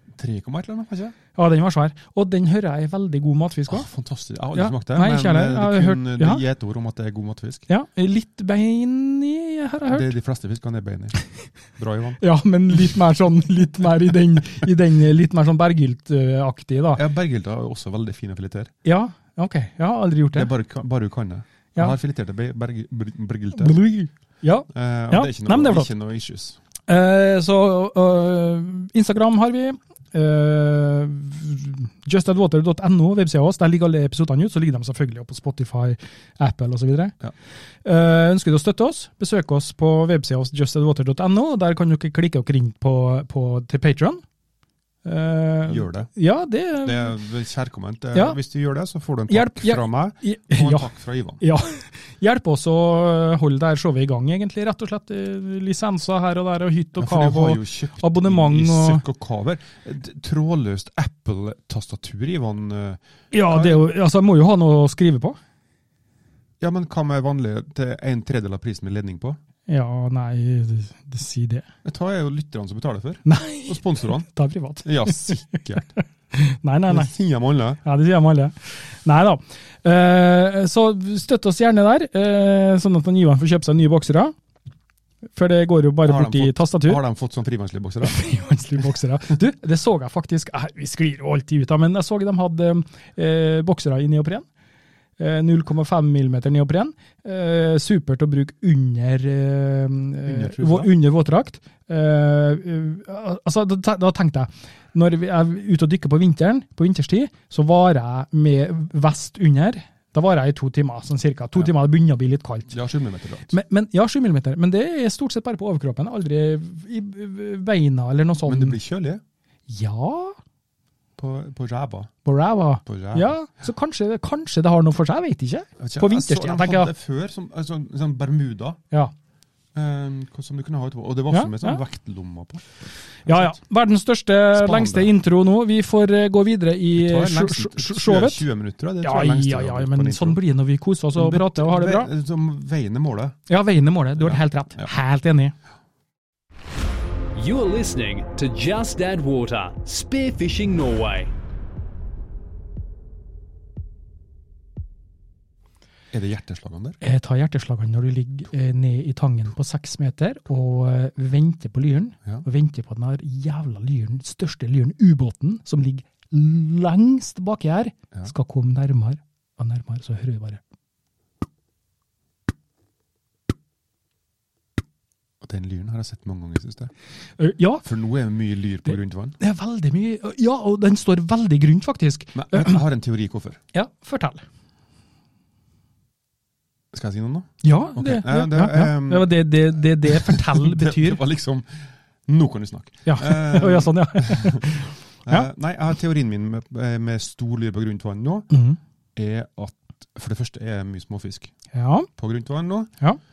3,1 eller noe, var ikke det? Ja, den var svær. Og den hører jeg er veldig god matfisk Åh, òg. fantastisk. Jeg har Ja, aldri smakt det, nei, men ikke heller. eh, Jeg det har kun hørt- det ja. er et ord om at det er god matfisk. Ja, litt bein i, har jeg hørt. Det er de fleste fiskene er bein i. Bra, Ivan. Ja, men litt mer sånn litt mer i den, i den eh, litt mer sånn Berghylt-aktig, da. Ja, Berghild har også veldig fine fileter. Ja, ok. Jeg har aldri gjort Det det. er bare, bare hun kan det. Ja. Jeg har fileterte Berghild. Blui. Ja, Eh, og Ja, Det er ikke nei, noe, men det er flott. ikke noe issues. eh, så eh, Instagram har vi. eh, justadwater.no, websida vår. Der ligger alle episodene ut. Så ligger de selvfølgelig oppe på Spotify, Apple osv. Ja. Eh, ønsker du å støtte oss, besøk oss på websida vår justadwater.no. og Der kan dere klikke dere inn på, på, til Patron. Gjør det. Ja, det, Det er kjærkomment. Eh, Ja. Hvis du gjør det, så får du en Hjelp, takk hjelp. fra meg, og en ja. takk fra Ivan. Ja. Hjelpe oss å eh, holde det her showet i gang, egentlig. Rett og slett eh, lisenser her og der, og hytt og Ja, for du kav. har Og, jo kjøpt abonnement i og- søkk og kaver. Et Trådløst Apple-tastatur, Ivan. eh, ja, det er jo, altså, jeg må jo ha noe å skrive på. Ja, men hva med vanlig til en tredel av prisen med ledning på? Ja, nei, det- det- si det. Dette er jo lytterne som betaler for. Nei, Og sponsorene. det er privat. Ja, sikkert. Nei, nei, nei. Det sier de alle. Ja, det sier de alle. Nei da. Eh, så støtt oss gjerne der, eh, sånn at han Ivan får kjøpt seg nye boksere. For det går jo bare Har de bort i fått- tastatur. Har de fått sånn frivannslig bokser, da? Frivannslige boksere. Du, det så jeg faktisk. eh, Vi sklir jo alltid ut av, men jeg så de hadde eh, boksere i neopren. Eh, 0,5 mm neopren. Eh, supert å bruke under, eh, Under under, trusa? under våtdrakt. Eh, eh, altså, da, te- da tenkte jeg Når vi er ute og dykker på vinteren, på vinterstid, så varer jeg med vest under. Da varer jeg i to timer, sånn cirka. To Ja. timer, det begynner å bli litt kaldt. De har 7 mm drakt. Men, men, ja, 7 mm, men det er stort sett bare på overkroppen. Aldri i i beina eller noe sånt. Men det blir kjølig Ja, på, på ræva. på ræva. På ræva. Ja, så kanskje, kanskje det har noe for seg, jeg vet ikke. Jeg vet ikke, På jeg så vinterstid, de tenker jeg. hadde før, som, altså, en sånn Bermuda, Ja, eh, hva som du kunne ha etterpå. Og det var Ja, også med sånn ja. vektlommer på. ja. ja. Verdens største, Spennende. lengste intro nå. Vi får eh, gå videre i Det tar eh, sj- lengst- sj- sj- 20, showet. 20 minutter, tror jeg. Det Ja, tror jeg er lengste ja, vi har ja, brukt på men en sånn intro. blir det når vi koser oss og Men prater og har det bra. ve- Som veien er målet. Ja, veien er målet. Du har Ja, helt rett. ja. Helt enig. You're listening to Just Add Water, Spearfishing Norway. Er det hjerteslagene der? Jeg tar hjerteslagene når du ligger eh, ned i tangen på seks meter og eh, venter på lyren. Ja. Og venter på den her jævla lyren, største lyren, ubåten, som ligger lengst baki her, Ja. skal komme nærmere og nærmere. Så hører vi bare Og Den lyren har jeg sett mange ganger, syns jeg. Eh, Ja, For nå er det mye lyr på grunt vann. det er veldig mye Ja, og den står veldig grunt, faktisk. Men jeg har en teori hvorfor. Ja, fortell. Skal jeg si noe nå? Ja, Ok. det, Nei, ja, det, ja, ja. ehm, det var det det, det, det fortell Det, betyr. det var liksom Nå kan du snakke. Ja. Eh, ja, sånn, ja. ja. Eh, nei, jeg har teorien min med, eh, med stor lyr på grunt vann nå, Mhm. er at for det første er det mye småfisk Ja, på grunt vann nå. Ja.